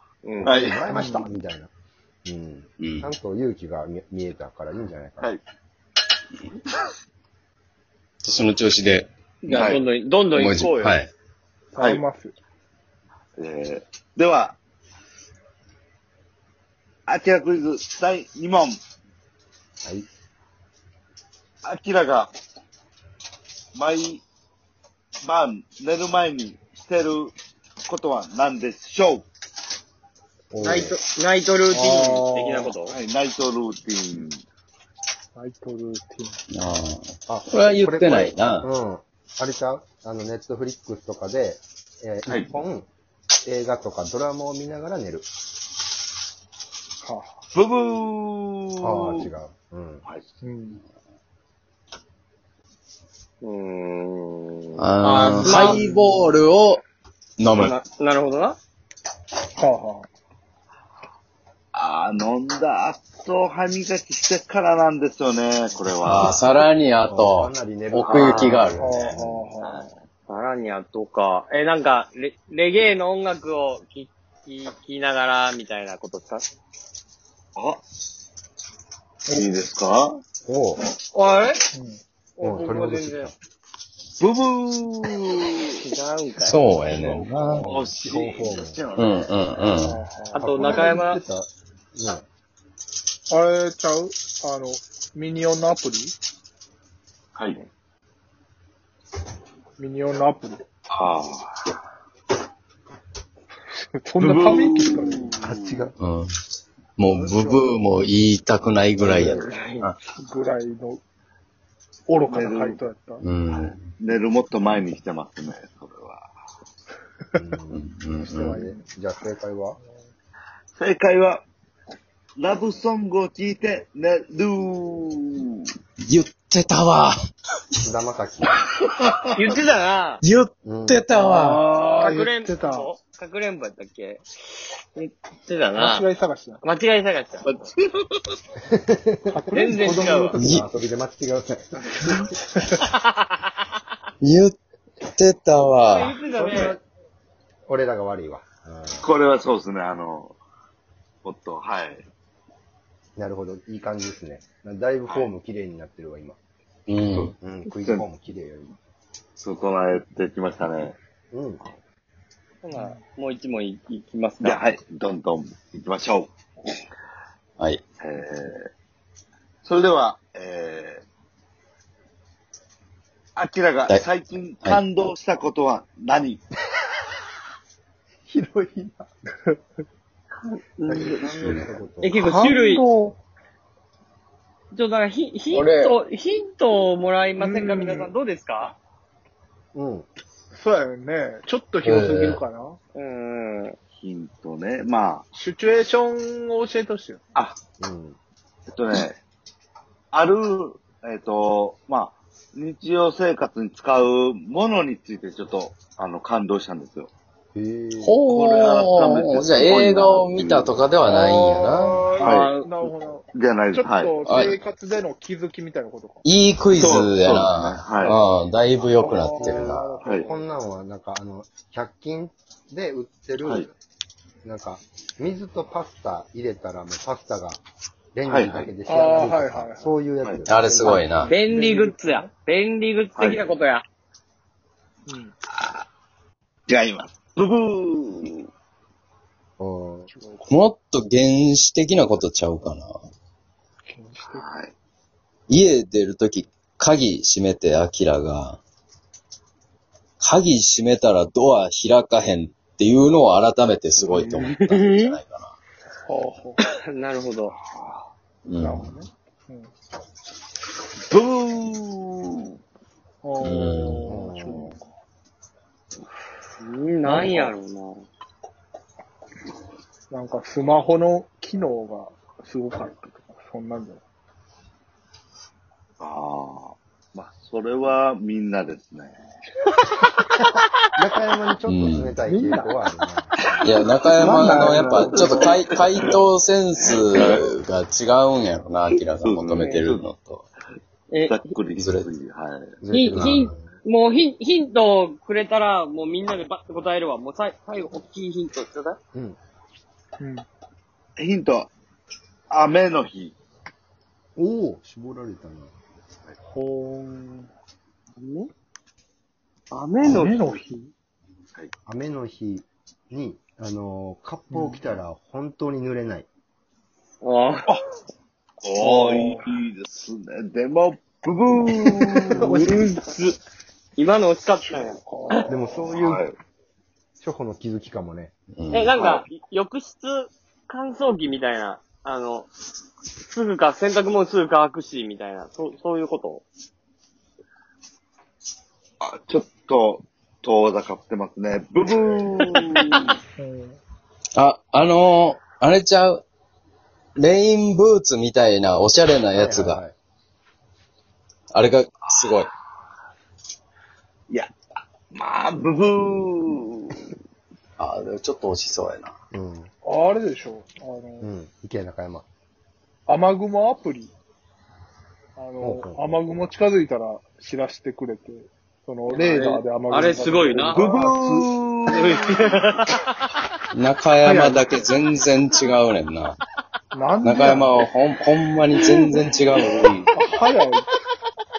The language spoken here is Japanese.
うん。はいもらいました、みたいな。うん。うんちゃん。と勇気が見見えたからいいんじゃないかな。はい。その調子で、じゃあ、どんどん、どんどんもう行一こうよ。はい。はい買います。えー、では、アキラクイズ第2問。はい。アキラが、毎晩寝る前にしてることは何でしょうおーナイト、ナイトルーティン的なことはい、ナイトルーティン。ナイトルーティン。ああ、これは言ってないなこれうん。あれちゃうあの、ネットフリックスとかで、えーはい一本、映画とかドラマを見ながら寝る。はあ。ブブあーあ、違う。うん。はい。うん。うーん。あああのー、まハイボールを飲む。ななるほどな。はあはあ。あー飲んだ後歯磨きしてからなんですよね、これあーは。さらにあとかなり寝、る奥行きがあるはあね。はあはさらにあとか、え、なんかレ、レゲエの音楽を聴き聴きながら、みたいなことさ。あいいですかおうあれあ。うん。おう僕取りは戻全して然。きブブー違うんかい。そうやねんな。惜しいですようね。んうんうん。はああはと、た。中山言って、たねああれちゃうあの、ミニオンのアプリはい。ミニオンのアプリ。 あそんなため息しか出ないあ、違う。うん。もう、ブブーも言いたくないぐらいや。ぐらいの愚かな回答やった。うん。ー寝るもっと前に来てますね、それは。うんうんちょっと待ってじゃあ正解は正解は、ラブソングを聴いて寝る。言ってたわ。菅田将暉。言ってたな。言っうんてたわ。あかくれん言ってた。ぼかくれんぼやったっけ言ってたな。間違い探しや。間違い探した。全然子供違うのわ。時の遊びで間違うね。言ってた言わっ。てたね。 俺らが悪いわ。これはそうですね、あの、おっと、はい。うんなるほど。いい感じですね。だいぶフォーム綺麗になってるわ、今。うん。うん。クイズフォーム綺麗よ、今。整えてきましたね。うん。ほなもう一問いいきますじゃあ、か。はい、どんどん行きましょう。はい。えー、それでは、えー、アキラが最近感動したことは何、広いな。え、結構種類、ちょっとなんかヒヒント、ヒントをもらいませんかうん皆さん、どうですかうん。そうやよね。ちょっと広すぎるかな、うーん。ヒントね。まシチュエーションを教えてほしいよ。。あ、あ、うん。えっとね、ある、えっと、まあ、日常生活に使うものについてちょっと、あの、感動したんですよ。へえ。これは改めほー。てじゃあ映画を見たとかではないんやな。はいなるほど。じゃないでちす。はい。ょっと生活での気づきみたいなことか。いいクイそズうそうですやねな。はうん。だいぶ良くなってるな。はいこんなんは、なんか、あの、100均で売ってる、はいなんか、水とパスタ入れたらもうパスタがレンジだけで仕上はいがはるいとか、あーはいはいはいそういうやつ、あれすごい。な。便利グッズや。便利グッズ的なことや。うん。違います。ブブーうん。もっと原始的なことちゃうかな。はい。家出るとき、鍵閉めて、アキラが、鍵閉めたらドア開かへんっていうのを改めてすごいと思ったんじゃないかほうほなるほど。な。うう。んなるほどね。うん。ブーおーうんうんなんやろうなんかスマホの機能がすごかったとか、そんなんじゃないああ。まあ、それはみんなですね。中山にちょっと冷たい傾向はあるな。いや、中山のやっぱ、ちょっと回回答センスが違うんやろな、アキラが求めてるのと。えざっ、くり。ずはれい。ずれてるなひひもうヒンヒントをくれたら、もうみんなでバッと答えるわ。もうさい最後、大きいヒントちょうだい。うん。うん。ヒント。雨の日。おお絞られたな。ほーん。雨雨の雨日の日雨の日に、あのー、カッパを着たら本当に濡れない。あおー、いいですね。でも、ブブー惜しい今の惜しかったんや。でもそう、はいいう初歩の気づきかもね。うんえ、なんか、浴室乾燥機みたいな、あの、すぐか、洗濯物すぐ乾くし、みたいな、そう、そういうことあちょっと、遠ざかってますね。ブブー うん。あ、あのー、あれちゃう。レインブーツみたいなおしゃれなやつはいが、はいはいあれがすごい。いや、まあ、ブブーあ、でもちょっと惜しそうやな。うん。あれでしょあうの、ん。いけ、中山。雨雲アプリ。あほうほうの、雨雲近づいたら知らせてくれて、その、レーダーで雨雲があれすごいなブブー中山だけ全然違うねんな。なんで中山はほん、 ほんまに全然違う。うん早い。